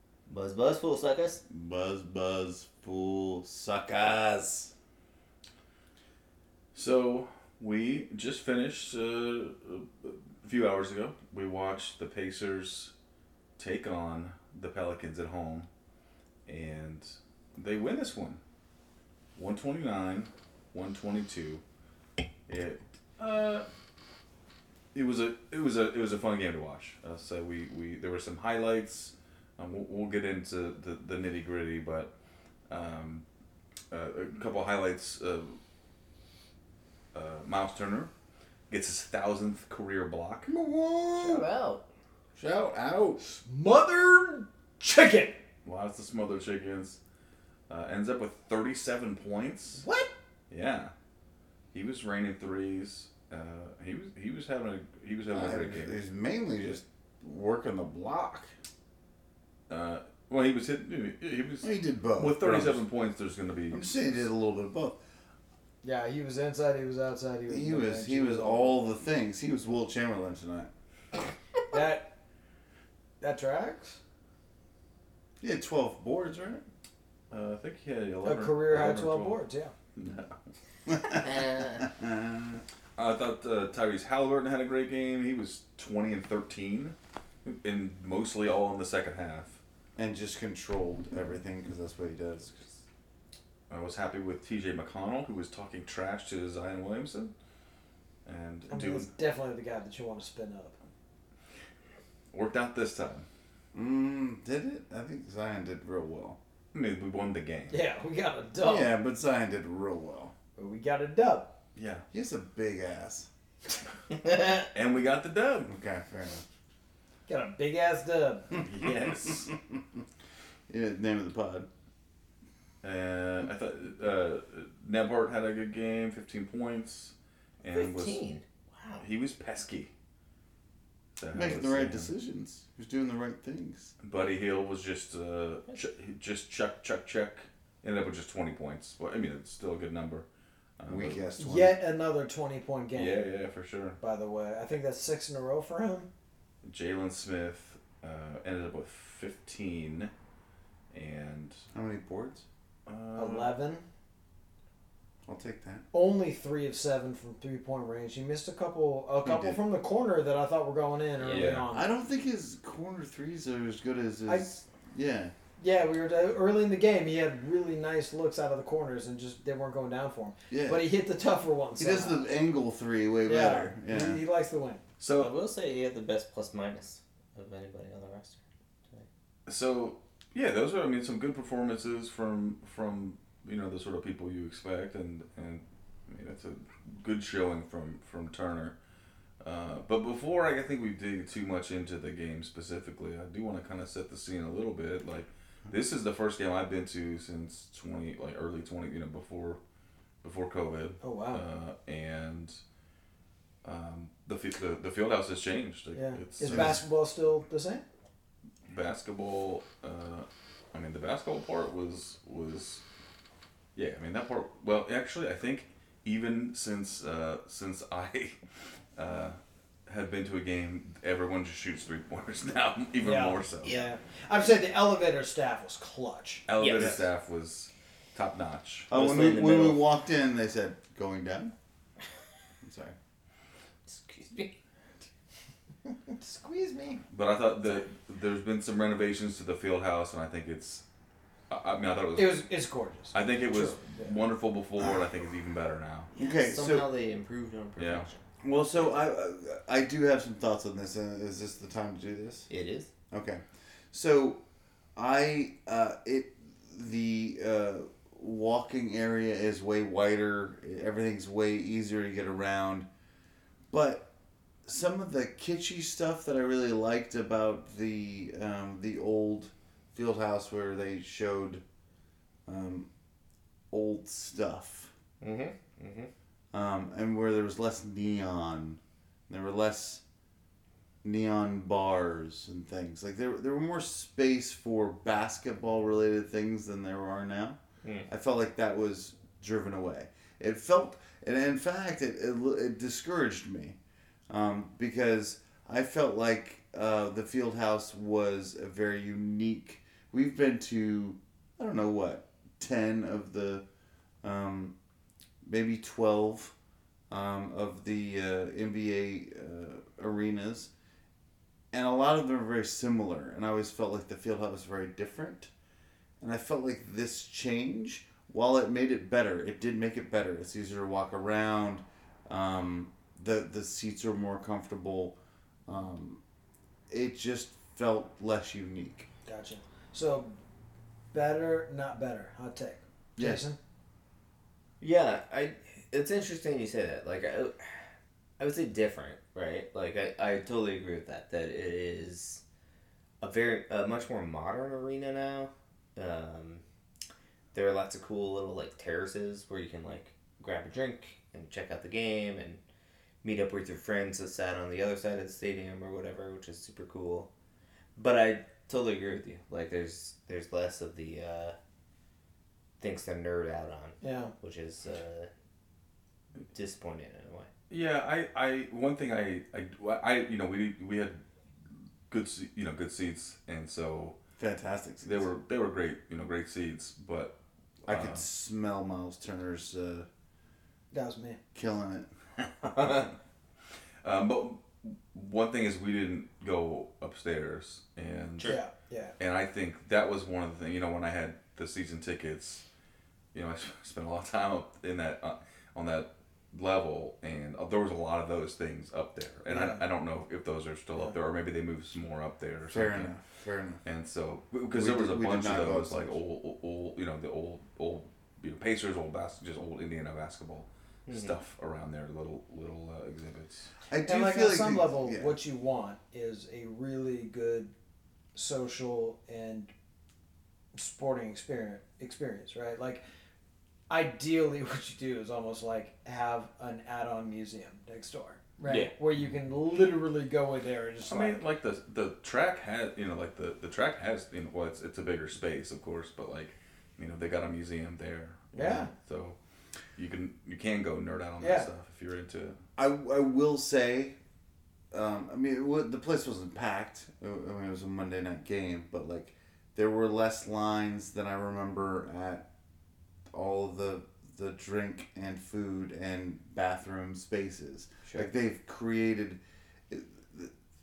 Buzz, buzz, fool, suckers. Buzz, buzz, fool, suckers. So we just finished uh, a a few hours ago. We watched the Pacers take on the Pelicans at home, and they win this one, one twenty nine, one twenty two. It uh, it was a it was a it was a fun game to watch. Uh, so we, we there were some highlights. Um, we'll, we'll get into the, the nitty gritty, but um, uh, a couple highlights. Uh, uh, Miles Turner gets his thousandth career block. Shout out. Shout out. Mother chicken. Lots of smothered chickens. Uh, ends up with 37 points. What? Yeah, he was raining threes. Uh, he was he was having a he was having a great Uh, game. He's mainly just working the block. Uh, well, he was hitting. He was He did both. with 37 points. There's going to be I'm saying he did a little bit of both. Yeah, he was inside. He was outside. He was. He was he was all the things. He was Will Chamberlain tonight. that. That tracks. He had twelve boards, right? uh, I think he had 11 A or- career high 11 or twelve boards. Yeah. No. Eh. I thought uh, Tyrese Halliburton had a great game. He was 20 and 13, and mostly all in the second half. And just controlled everything because that's what he does. I was happy with T.J. McConnell, who was talking trash to Zion Williamson, and I mean, doing he's definitely the guy that you want to spin up. worked out this time. Mm, did it? I think Zion did real well. I mean, we won the game. Yeah, we got a dub. Yeah, but Zion did real well. But we got a dub. Yeah, He has a big ass. and we got the dub. Okay, fair enough. Got a big ass dub. yes, Yeah, name of the pod. and I thought uh, Nembhard had a good game, 15 points, and Fifteen. was he was pesky. So I Making was the right saying, decisions. He was doing the right things. Buddy Hill was just uh, ch- just chuck chuck chuck. Ended up with just 20 points. Well, I mean, it's still a good number. Uh, but- Weak ass twenty. Yet another twenty point game. Yeah, yeah, for sure. By the way, I think that's six in a row for him. Jalen Smith uh, ended up with 15 and How many boards? uh, 11. I'll take that. Only three of seven from three point range. He missed a couple, a couple did. from the corner that I thought were going in early Yeah. on. I don't think his corner threes are as good as his. I- yeah, yeah, we were uh, early in the game. He had really nice looks out of the corners, and just they weren't going down for him. yeah. But he hit the tougher ones. he does somehow. the angle three way yeah. better. Yeah. He, he likes the win. I So will say he had the best plus minus of anybody on the roster. so yeah, those are I mean some good performances from from you know the sort of people you expect and and I mean that's a good showing from from Turner. Uh, but before I think we dig too much into the game specifically, I do want to kind of set the scene a little bit. Like this is the first game I've been to since twenty like early twenty you know before before COVID. Oh wow. uh, and um, the, fi- the the field house has changed. Like, yeah. it's, Is uh, basketball still the same? basketball. Uh, I mean, the basketball part was was yeah. I mean that part. Well, actually, I think even since uh, since I uh, had been to a game, everyone just shoots three pointers now, even Yeah. more so. Yeah. I've said the elevator staff was clutch. Elevator Yes. staff was top notch. Oh, when Mostly in we, the when we middle. walked in, they said going down. I'm sorry. Excuse me. Squeeze me. But I thought that there's been some renovations to the field house, and I think it's. I, I mean, I thought it was It was. It's gorgeous. I think it was True, yeah. wonderful before, and I think it's even better now. Okay, so- Somehow they improved on Yeah. perfection. Well, so I I do have some thoughts on this. and Is this the time to do this? It is. Okay, so I uh, it the uh, walking area is way wider. Everything's way easier to get around, but some of the kitschy stuff that I really liked about the um, the old field house where they showed um, old stuff. Mm-hmm. um, and where there was less neon, there were less neon bars and things. Like there, there were more space for basketball related things than there are now. I felt like that was driven away. It felt, and in fact, it, it, l- it discouraged me um, because I felt like uh, the field house was a very unique. We've been to, I don't know what, 10 of the, um, maybe 12 um, of the uh, NBA uh, arenas, and a lot of them are very similar. And I always felt like the field house was very different. And I felt like this change, while it made it better, it did make it better. It's easier to walk around. Um, the the seats are more comfortable. Um, it just felt less unique. Gotcha. So, better, not better. Hot take. Yeah. Jason? Yeah, I. It's interesting you say that. Like, I, I would say different, right? Like, I, I totally agree with that. That it is a very a much more modern arena now. Um, there are lots of cool little like terraces where you can like grab a drink and check out the game and meet up with your friends that sat on the other side of the stadium or whatever, which is super cool. But I totally agree with you. Like, there's there's less of the uh, things to nerd out on Yeah. which is uh, disappointing in a way. Yeah, I, I one thing I, I, I you know we we had good se- you know good seats and so Fantastic. seats. they were they were great you know great seats but I could uh, smell Miles Turner's uh, That was me. killing it. um, but one thing is we didn't go upstairs and Yeah. Yeah. and I think that was one of the things you know when I had the season tickets you know I spent a lot of time up in that uh, on that level and uh, there was a lot of those things up there and I, I don't know if those are still up there or maybe they moved some more up there or Fair something. enough. Fair enough. And so, because We there was did- a we did bunch of not go those, like upstairs. old, old- old, you know, the old, old, you know, Pacers, old bas- just old Indiana basketball stuff around there, little, little uh, exhibits. I do and like feel on like some the- level, yeah. what you want is a really good social and sporting experience. Experience, right? Like, ideally, what you do is almost like have an add-on museum next door, right? Yeah. Where you can literally go in there and just I like, mean, like the the track had, you know, like the the track has, you know, well, it's it's a bigger space, of course, but like, you know, they got a museum there. Yeah. So, you can you can go nerd out on Yeah. that stuff if you're into it. I, I will say, um, I mean, it, wa- the place wasn't packed. I I mean, it was a Monday night game, but like, there were less lines than I remember at all of the the drink and food and bathroom spaces. Sure. Like they've created,